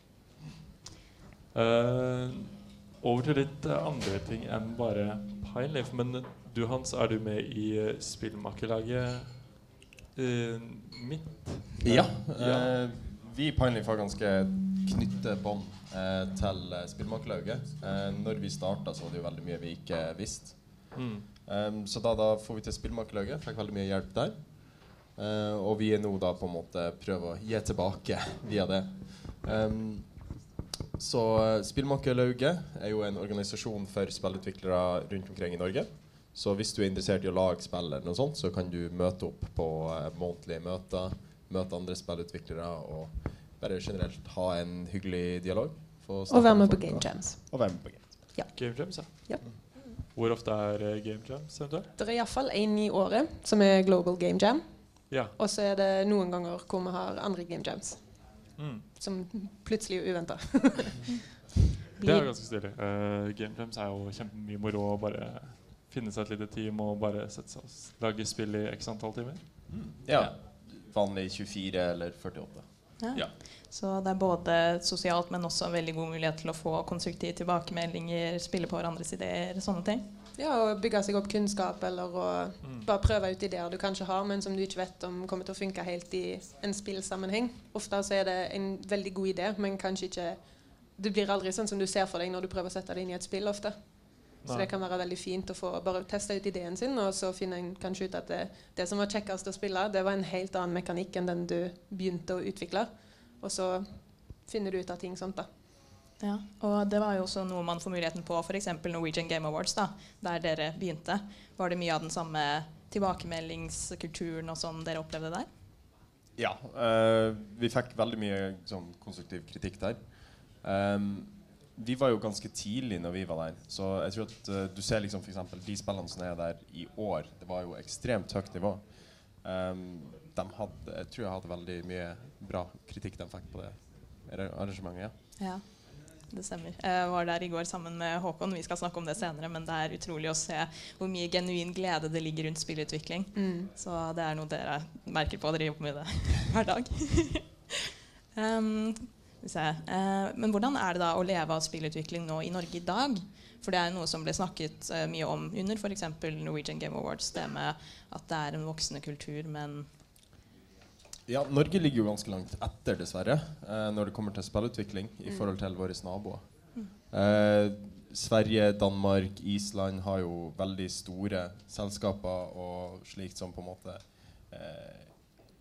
Uh, over til litt uh, andre ting enn bare Pineleaf. Men du Hans, er du med i uh, spillmakerlaget uh, mitt? Ja. Ja. eh, vi i Pineleaf har ganske knytte bånd eh, til eh, spillmakerlauget. Eh, når vi starta, så var det jo veldig mye vi ikke visste. Mm. Um, så da, da får vi til spillmakerlauget. Fikk veldig mye hjelp der. Eh, og vi er nå da på en måte prøver å gi tilbake via det. Um, så eh, Spillmakerlauget er jo en organisasjon for spillutviklere rundt omkring i Norge. Så hvis du er interessert i å lage spill, eller noe sånt, så kan du møte opp på uh, månedlige møter. Møte andre spillutviklere og bare generelt ha en hyggelig dialog. Og være med på Game Jams. Og være med på Game Game Jams, ja. Ja. Hvor ofte er uh, Game Jams eventuelt? Det er iallfall én i året som er Global Game Jam. Ja. Og så er det noen ganger hvor vi har andre Game Jams. Mm. Som plutselig er uventa. Det er ganske stilig. Uh, Game Jams er jo kjempemye moro å bare finne seg et lite team og bare sette seg og lage spill i x antall timer. Ja. Vanlig 24 eller 48. Ja. Så det er både sosialt, men også en veldig god mulighet til å få konstruktive tilbakemeldinger, spille på hverandres ideer, sånne ting. Ja, og bygge seg opp kunnskap, eller å Mm. bare prøve ut ideer du kanskje har, men som du ikke vet om kommer til å funke helt i en spillsammenheng. Ofte så er det en veldig god idé, men kanskje ikke Det blir aldri sånn som du ser for deg når du prøver å sette det inn i et spill ofte. Så det kan være veldig fint å få bare teste ut ideen sin, og så finner en kanskje ut at det, det som var kjekkest å spille, det var en helt annen mekanikk enn den du begynte å utvikle. Og så finner du ut av ting sånt, da. Ja, og det var jo også noe man får muligheten på f.eks. Norwegian Game Awards, da, der dere begynte. Var det mye av den samme tilbakemeldingskulturen og sånn dere opplevde der? Ja. eh, vi fikk veldig mye sånn, konstruktiv kritikk der. Ehm, vi var jo ganske tidlig når vi var der, så jeg tror at uh, du ser liksom for eksempel de spillene som er der i år. Det var jo ekstremt høyt nivå. Um, de hadde, jeg tror jeg hadde veldig mye bra kritikk de fikk på det arra- arrangementet. Ja. Ja, det stemmer. Jeg var der i går sammen med Håkon. Vi skal snakke om det senere, men det er utrolig å se hvor mye genuin glede det ligger rundt spillutvikling. Så det er noe dere merker på. Dere jobber med det hver dag. um, Eh, men hvordan er det da å leve av spillutvikling nå i Norge i dag? For det er noe som ble snakket eh, mye om under f.eks. Norwegian Game Awards. Det med at det er en voksende kultur, men Ja, Norge ligger jo ganske langt etter, dessverre, eh, når det kommer til spillutvikling i Mm. forhold til våre naboer. Eh, Sverige, Danmark, Island har jo veldig store selskaper og slikt som på en måte eh,